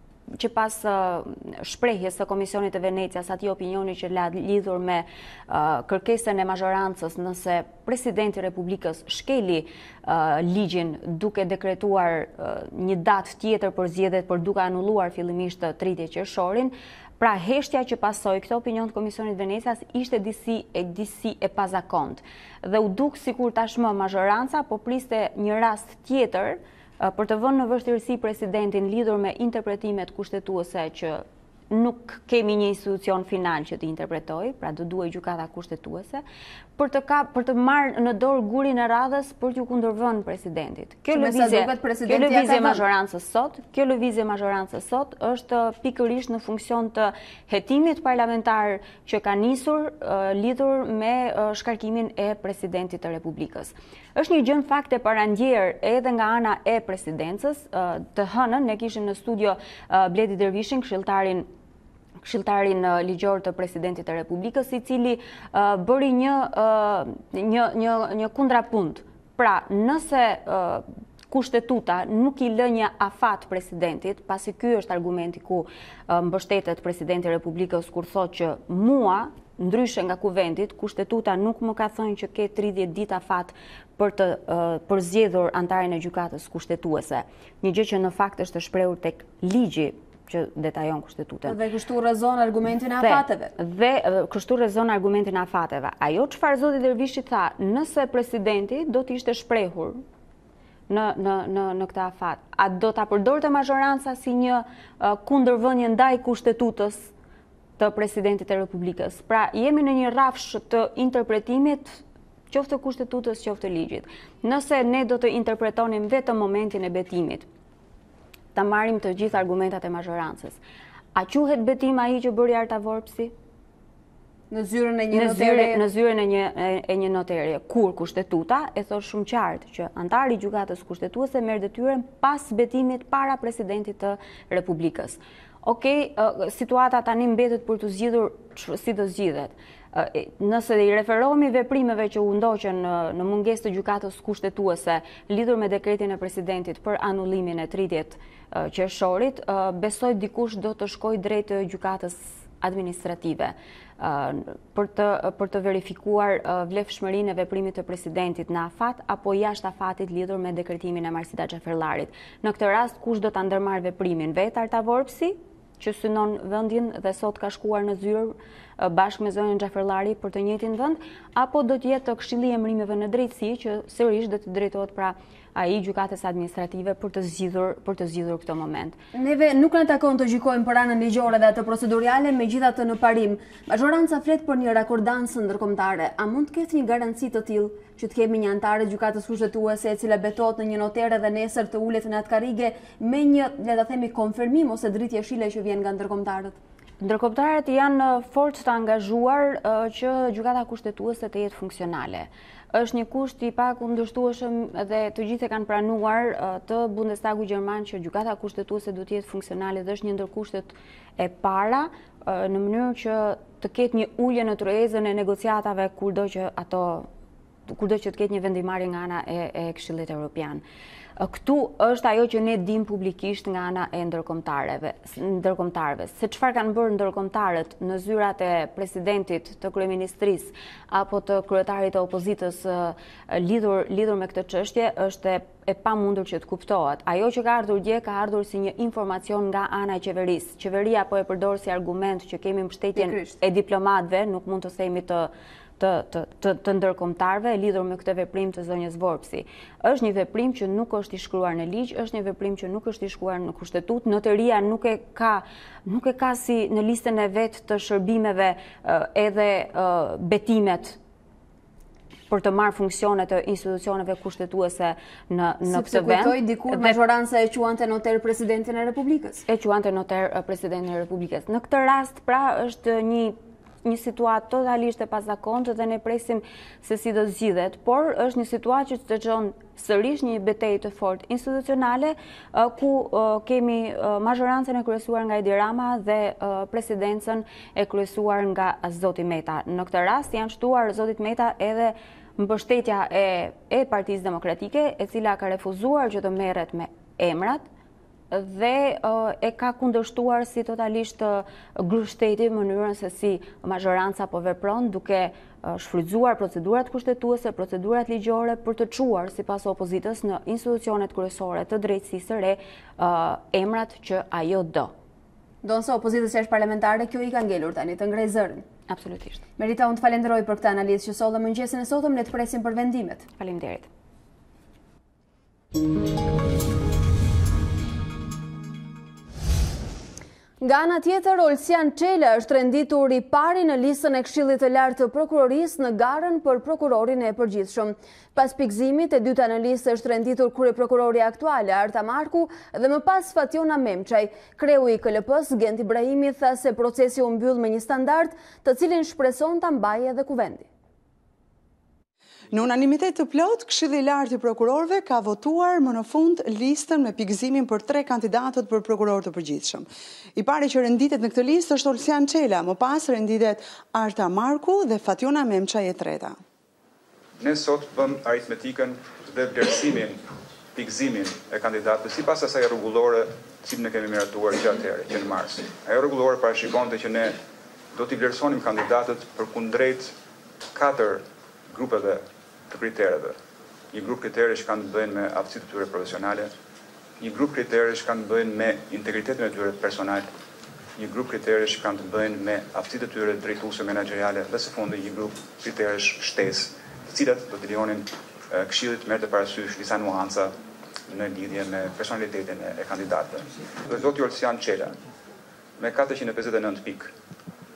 që pas shprehjes së Komisionit të Venecias, atij opinioni që la lidhur me kërkesën e mazhorancës nëse presidenti i Republikës shkeli ligjin duke dekretuar një datë tjetër për zgjedhjet por duke anulluar fillimisht 30 qershorin, Pra heshtja që pasoi këtë opinion të Komisionit të Venecias ishte disi e disi e pazakontë dhe u duk sikur tashmë mazhoranca po priste një rast tjetër për të vënë në vështirësi presidentin lidhur me interpretimet kushtetuese që nuk kemi një institucion final që t'i interpretojë, pra do duhej gjykata kushtetuese, për të, ka, për të marrë në dorë gurin e radhës për t'iu kundërvënë presidentit. Kjo lëvizje, kjo lëvizje e mazhorancës sot, kjo lëvizje e mazhorancës sot është pikërisht në funksion të hetimit parlamentar që ka nisur lidhur me shkarkimin e presidentit të Republikës. Është një gjë në fakt e parandjerë edhe nga ana e presidencës, të hënën ne kishim në studio Bledi Dervishin, këshilltarin këshilltarin ligjor të presidentit të Republikës, i cili bëri një një një një kundrapunt Pra, nëse kushtetuta nuk i lë një afat presidentit, pasi ky është argumenti ku mbështetet presidenti i Republikës kur thotë që mua, ndryshe nga kuvendi, kushtetuta nuk më ka thënë që ke 30 ditë afat për të përzgjedhur anëtarin e gjykatës kushtetuese. Një gjë që në fakt është e shprehur tek ligji që detajon kushtetutën. Dhe kështu rrëzon argumentin e afateve. Ajo çfarë zoti Dervishi tha, nëse presidenti do të ishte shprehur në këtë afat, a do ta përdorte mazhoranca si një kundërvënie ndaj kushtetutës të presidentit të Republikës. Pra, jemi në një rrafsh të interpretimit qoftë të kushtetutës, qoftë të ligjit. Nëse ne do të interpretonim vetëm momentin e betimit, ta marrim të gjithë argumentat e mazhorancës. A quhet betim ai që bëri Arta Vorpsi në zyrën e një notereje? Kur kushtetuta e thotë shumë qartë që anëtari i gjykatës kushtetuese merr detyrën pas betimit para presidentit të Republikës. Okej, situata tani mbetet për t'u zgjidhur si do zgjidhet. Nëse i referohemi veprimeve që u ndoqën në mungesë të gjykatës kushtetuese lidhur me dekretin e presidentit për anullimin e 30 qershorit, besoj dikush do të shkojë drejt gjykatës administrative për të verifikuar vlefshmërinë e veprimit të presidentit në afat apo jashtë afatit lidhur me dekretimin e Marsida Xhaferllarit. Në këtë rast kush do ta ndërmarrë veprimin? Vetë Arta Vorpsi që synon vendin dhe sot ka shkuar në zyrë bashkë me zonjën Xhaferllari për të njëjtin vend, apo do të jetë këshilli i emërimeve në drejtësi që sërish do të drejtohet pra ai gjykatës administrative për të zgjidhur këtë moment. Neve nuk na takon të gjykojmë për anën ligjore dhe atë proceduriale megjithatë në parim. Mazhoranca flet për një rakordancë ndërkombëtare. A mund të ketë një garanci të tillë që të kemi një anëtare të gjykatës kushtetuese e cila betohet në një notere dhe nesër të ulet në atë karrige me një, le ta themi, konfirmim ose dritë jeshile që vjen nga ndërkombëtarët? Ndërkombëtarët janë fort të angazhuar që gjykata kushtetuese të jetë funksionale. Është një kusht i pakundërshtueshëm dhe të gjithë e kanë pranuar te Bundestagu Gjerman që gjykata kushtetuese duhet të jetë funksionale dhe është një ndër kushtet e para në mënyrë që të ketë një ulje në tryezën e negociatave kurdo që ato kurdo që të ketë një vendimmarrje nga ana e Këshillit Evropian. Këtu është ajo që ne dimë publikisht nga ana e ndërkombëtarëve, se çfarë kanë bërë ndërkombëtarët në zyrat e presidentit, të kryeministrisë apo të kryetarit të opozitës lidhur me këtë çështje, është e pamundur që të kuptohet. Ajo që ka ardhur dje, ka ardhur si një informacion nga ana e qeverisë. Qeveria po e përdor si argument që kemi mbështetjen e diplomatëve, nuk mund të themi të të ndërkombëtarëve lidhur me këtë veprim të zonjës Vorpsi. Është një veprim që nuk është i shkruar në ligj, është një veprim që nuk është i shkruar në kushtetutë, noteria nuk e ka nuk e ka si në listën e vet të shërbimeve edhe betimet për të marrë funksionet të institucioneve kushtetuese në në këtë vend. Se të kujtoj dikur mazhoranca e quante noter presidentin e Republikës. E quante noter presidentin e Republikës. Në këtë rast pra është një një situatë totalisht e pazakontë dhe ne presim se si do zgjidhet, por është një situatë që zgjon sërish një betejë të fortë institucionale, ku kemi mazhorancën e kryesuar nga Edi Rama dhe presidencën e kryesuar nga zoti Meta. Në këtë rast janë shtuar zotit Meta edhe mbështetja e Partisë Demokratike, e cila ka refuzuar që të merret me emrat, dhe e ka kundërshtuar si totalisht grusht shteti mënyrën se si mazhoranca po vepron duke shfrytëzuar procedurat kushtetuese, procedurat ligjore për të çuar sipas opozitës në institucionet kryesore të drejtësisë së re emrat që ajo do. Ndonëse opozitës jashtë parlamentare, kjo i ka ngelur tani, të ngrejë zërin. Absolutisht. Merita, unë të falënderoj për këtë analizë që solle mëngjesin e sotëm, le të presim për vendimet. Faleminderit. Nga ana tjetër, Olsian Çela është renditur i pari në listën e Këshillit të Lartë të Prokurorisë në garën për prokurorin e përgjithshëm. Pas pikëzimit, e dyta në listë është renditur kryeprokurorja aktuale Arta Marku dhe më pas Fatjona Memçaj. Kreu i KLP-s, Gent Ibrahimi, tha se procesi u mbyll me një standard, të cilin shpreson ta mbajë edhe Kuvendi. Në unanimitet të plotë, Këshilli i Lartë i Prokurorëve ka votuar më në fund listën me pikëzimin për tre kandidatët për prokuror të përgjithshëm. I pari që renditet në këtë listë është Olsian Çela, më pas renditet Arta Marku dhe Fatjona Memçaj e treta. Ne sot bëmë aritmetikën dhe vlerësimin, pikëzimin e kandidatëve sipas asaj rregullore të cilën e kemi miratuar që atëherë, që në mars. Ajo rregullore parashikonte që ne do t'i vlerësonim kandidatët përkundrejt katër grupeve të kritereve, një grup kriteresh që kanë të bëjnë me aftësitë e tyre profesionale, një grup kriteresh që kanë të bëjnë me integritetin e tyre personal, një grup kriteresh që kanë të bëjnë me aftësitë e tyre drejtuese menaxheriale dhe së fundi një grup kriteresh shtesë, të cilat do t'i lejonin Këshillit të merrte parasysh disa nuanca në lidhje me personalitetin e kandidatëve. Zoti Olsian Çela, me katërqind e pesëdhjetë e nëntë pikë,